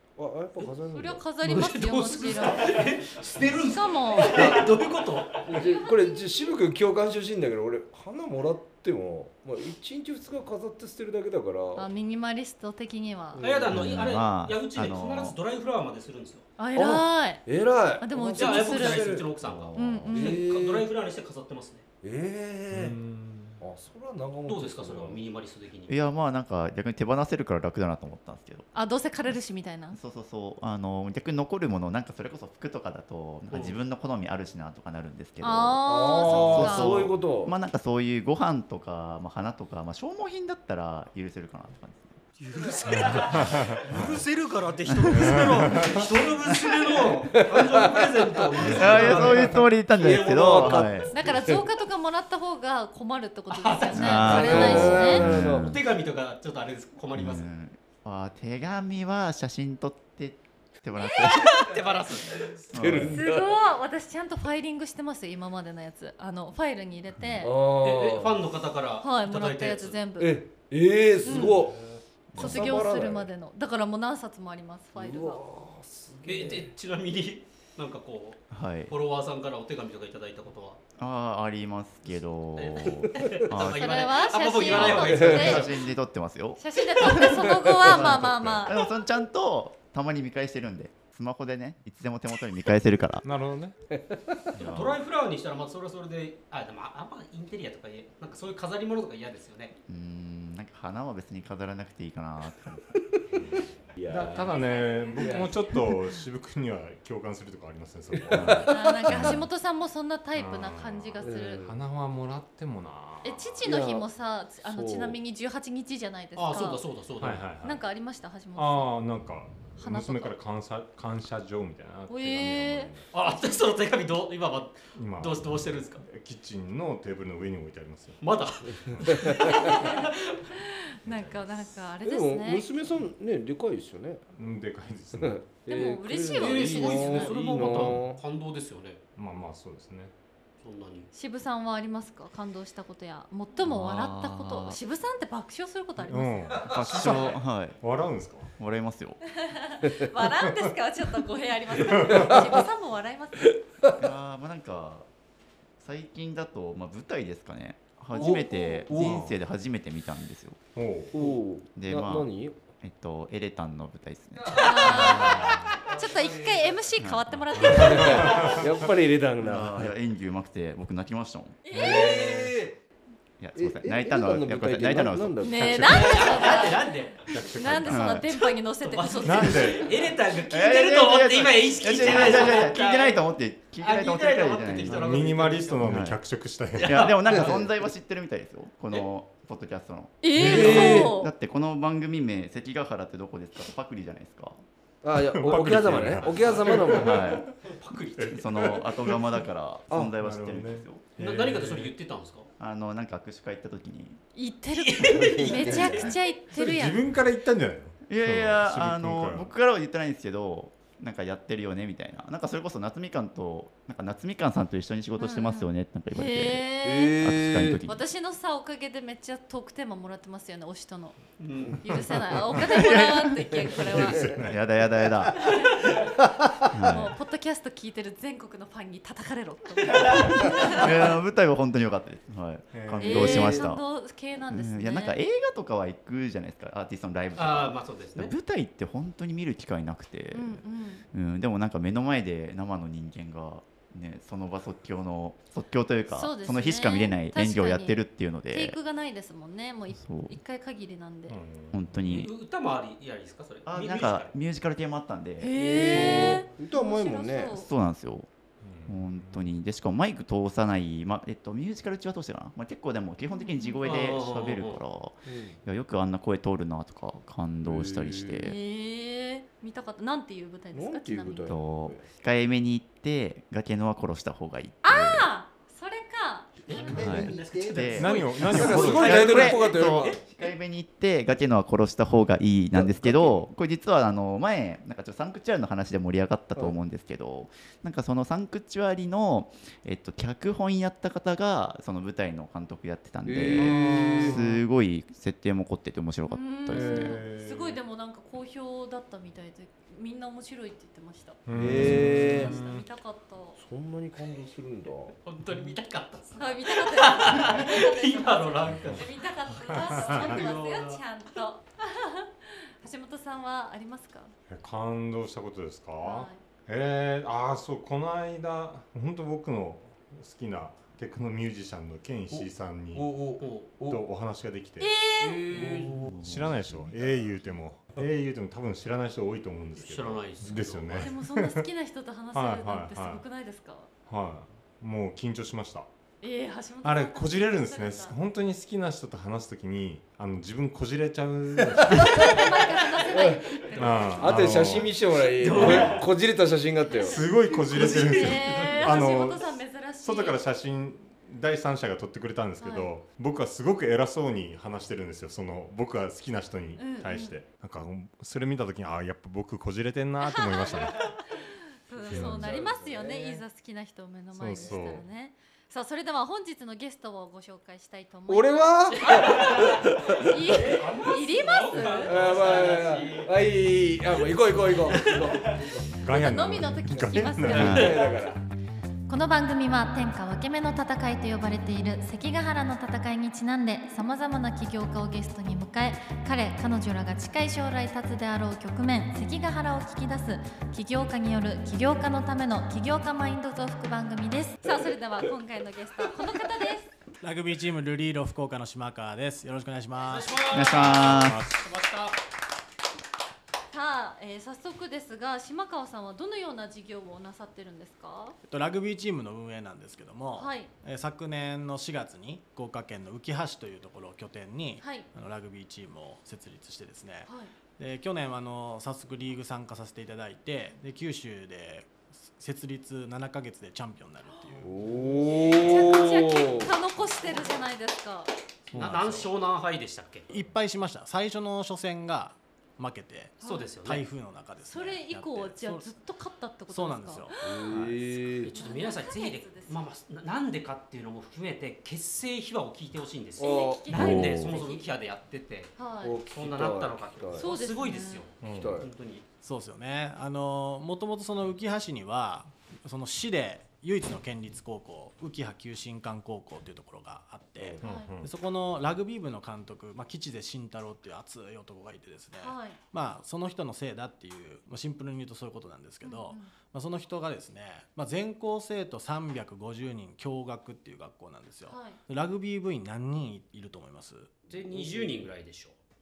あ、あやっぱ飾るそんれだは。飾りますよどもうするちんすろかん捨てるしかもえどういうことじゃあこれじゃあ渋く共感してほしいんだけど、俺花もらっても、まあ一日二日飾って捨てるだけだから。ああミニマリスト的にはうんあやだあのうんあれ、まあいやうちねあのー必ずドライフラワーまでするんですよあ偉いえらい。あでもうちじもゃあす僕るじゃないですうちえの奥さんが、うんうんえードライフラワーにして飾ってますねえー。あ、それは長持ちどうですかそれはミいニマリスト的にいやまあなんか逆に手放せるから楽だなと思ったんですけどあどうせ枯れるしみたいなそうそうそうあの逆に残るものなんかそれこそ服とかだとなんか自分の好みあるしなとかなるんですけどまあああーそそううかいうこと。あなんかそういうご飯とか、まあ、花とか、まあ、消耗品だったら許せるかなって感じ許せるか許せるからって人の娘の人の娘の誕生日プレゼントを許せるいからやいやそういうつもりで言ったんじゃないですいいもけど、のをは買い、だから増加とかもらった方が困るってことですよね枯れあーないしなねるほどお手紙とかちょっとあれです困ります、うんあー手紙は写真撮って手放す、手放す捨てるんすだ。ごい私ちゃんとファイリングしてますよ今までのやつあのファイルに入れてあええフーァンの方からはいいもたらだっいたたややつつ全部え、えー、すご卒業するまでのだからもう何冊もありますフい。ァイルうがわーすげええ。でちなみになんかこうはい フォ、ロワーさんからお手紙とかいただいたことはあーありますけ どあなんーかそれ言わないはあんま僕言わない方がいい写真を撮っでてす写真で撮ってますよ写真で撮ってその後はまあまあまで あもそのちゃんとたまに見返してるんでスマホでねいつでも手元に見返せるからなるほどね。でもドライフラワーにしたらまあそれはそれであでもああんまインテリアとかいえなんかそういう飾り物とか嫌ですよねうーんなんか花は別に飾らなくていいかなって感じいやだーただね、僕もちょっと渋君には共感するとこありますね。そこあなんか橋本さんもそんなタイプな感じがすうるん花はもらってもな。え父の日もさあのそうちなみに18日じゃないですかああそうだそうだそうだ、はいはいはい。なんかありました橋本ああなんか花とか娘から感謝感謝状みたいな手紙をもらい。えあ私その手紙どう今は今どうどうしてるんですかキッチンのテーブルの上に置いてありますよ。まださんなんかなんかあれでですもね娘さんねでかいですよね。うんでかいですで ね。も嬉しいえわー嬉すしいごいでですすねねそれもまたい感動ですよねまあまあそうですね。そんなに渋さんはありますか感動したことや最も笑ったこあとー渋さんって爆笑することありうまん。爆笑はい笑うんですか。もらいますよす、笑うんですかちょっと語弊ありますけど渋さんも笑いますねいやーまあなんか最近だと、まあ、舞台ですかね初めておお人生で初めて見たんですよおう。な。おお。でなまあ何？えっとエレタンの舞台ですねちょっと一回 MC 変わってもらっていいですかやっぱり入れたんだ。あーいや演技うまくて僕泣きましたもんえいやすえみません泣いたのは映い画や館のご舞めんなさ台い泣いたのはでな嘘んだったねえなんでなんでなんですなんでそんな電波に乗せて嘘つくのなんでエレタンが聞いてると思って今意識してないいじやゃいやいやいやん聞いてないと思って聞いてないと思ってあ聞いてないと思って聞いてないと思って適当なミニマリストなので脚色したい、いやでもなんか存在は知ってるみたいですよこのポッドキャストのええー、ーそうだってこの番組名関ヶ原ってどこですかパクリじゃないですかあいやお桶狭間ね桶狭間のはパクリいその後釜だから存在は知ってるんですよな何かとそれ言ってたんですかあのなんか握手会行った時に言ってるめちゃくちゃ言ってそるれや自ん分から言ったんじゃないのいやいそうやあ渋の君僕からは言ってないんですけどなんかやってるよねみたいななんかそれこそ夏みかんとなんか夏みかんさんと一緒に仕事してますよねってなんか言われてへえ握手会の時に私のさおかげでめっちゃトークテーマもらってますよね推しとのうん許せないお金もらわんといけんこれはやだやだやだもはうポッドキャスト聞いてる全国のファンに叩かれろと思いいや舞台は本当に良かったです、はいへ、ー感う動しましえーた感、動系なんですね、うんいやなんか映画とかは行くじゃないですかアーティストのライブとああか、まあそうですね舞台って本当に見る機会なくてう、んうんうん、でもなんか目の前で生の人間が、ね、その場即興の即興というかそそうですねの日しか見れない演技をやってるっていうのテイでクがないですもんねもういそう一回限りなんで、うん本当にう歌もありやりですかそれあミュなミュージんかカルミュージカル系もあったんへでえ歌うまいもんね面白そうそうなんですようん本当にでしかもマイク通さない、まあえっと、ミュージカル中は通してかな、まあ、結構でも基本的に地声で喋るからいやよくあんな声通るなとか感動したりして。へえ見たかったなんていう舞台ですかなんていうちなみにと舞控えめに行って崖のは殺した方がいいあそれかは台いうでん何を何をなんかすフォロごいータイトルっぽかったよそう控えめに行って崖のは殺した方がいいなんですけどこれ実はあの前なんかちょっとサンクチュアリの話で盛り上がったと思うんですけどなんかそのサンクチュアリのえっと脚本やった方がその舞台の監督やってたんでえすごい設定も凝ってて面白かったですねうーんすごいでもなんか好評だったみたいでみんな面白いって言ってました、うん見へましたうん見たかったそんなに感動するんだ本当に見たかったっすはい見たかったよ今のなんか見たかったよ持ってますよちゃんと橋本さんはありますか感動したことですか、はえー、ああそうこの間本当僕の好きなテクノミュージシャンのケンシーさんにおとおおお話ができて、え知らないでしょええ言うてもええ言うても多分知らない人多いと思うんですけど知らないですけどですよねい、でもそんな好きな人と話せるなんてすごくないですかはいもう緊張しましたええー、橋本さんあれこじれるんですね話せ本当に好きな人と話すときにあの自分こじれちゃ うんですよないってうんああとで写真見せてもらいここじれた写真があったよすごいこじれてるんですよえあー、の橋本さん珍しい外から写真第三者が撮ってくれたんですけど、はい僕はすごく偉そうに話してるんですよその僕が好きな人に対して、なんかうんそれ見た時にああやっぱ僕こじれてんなと思いましたねそうそうなりますよね、ねいざ好きな人を目の前にしたそらうね。さあそれでは本日のゲストをご紹介したいと思います。俺はいい ります？あまあまああいいいいあもう行こう行こう行こう行こうガヤ飲みの時聞きますかガヤら行なきたいだからこの番組は天下分け目の戦いと呼ばれている関ヶ原の戦いにちなんでさまざまな起業家をゲストに迎え彼彼女らが近い将来立つであろう局面関ヶ原を聞き出す起業家による起業家のための起業家マインド増幅番組ですさあそれでは今回のゲストはこの方ですラグビーチームルリーロ福岡の島川です。よろしくお願いしお願まいしす。お願まいすしまましたさあ、えー、早速ですが島川さんはどのような事業をなさってるんですかえっとラグビーチームの運営なんですけども、はいえー昨年の4月に福岡県の浮橋というところを拠点に、はいあのラグビーチームを設立してですね。はいで去年はあの早速リーグ参加させていただいて、で九州で設立7ヶ月でチャンピオンになるっていおう。めちゃくちゃー結果残してるじゃないですかな何勝何敗でしたっけいっぱいしました。最初の初戦が負けて、そうですよね台風の中です、そね。れ以降はじゃやあってずっと勝ったってことですかそうなんですよ。ええーちょっと皆さんぜひでそうですまあまあななんでかっていうのも含めて結成秘話を聞いてほしいんですぜひよ聞きなたいんでですそもそもウキアでやっててはいそんななったのか聞きたいそうですねすごいですよ聞きたい本当にそうですよね。あのもともとその浮橋にはその市で唯一の県立高校浮羽旧新館高校というところがあって、うんはいうんでそこのラグビー部の監督、まあ、吉瀬慎太郎っていう熱い男がいてですね、はいまあ、その人のせいだっていう、まあ、シンプルに言うとそういうことなんですけど、うんうんまあ、その人がですね、まあ、全校生徒350人共学っていう学校なんですよ、はいラグビー部員何人いると思いますで20人ぐらいでしょ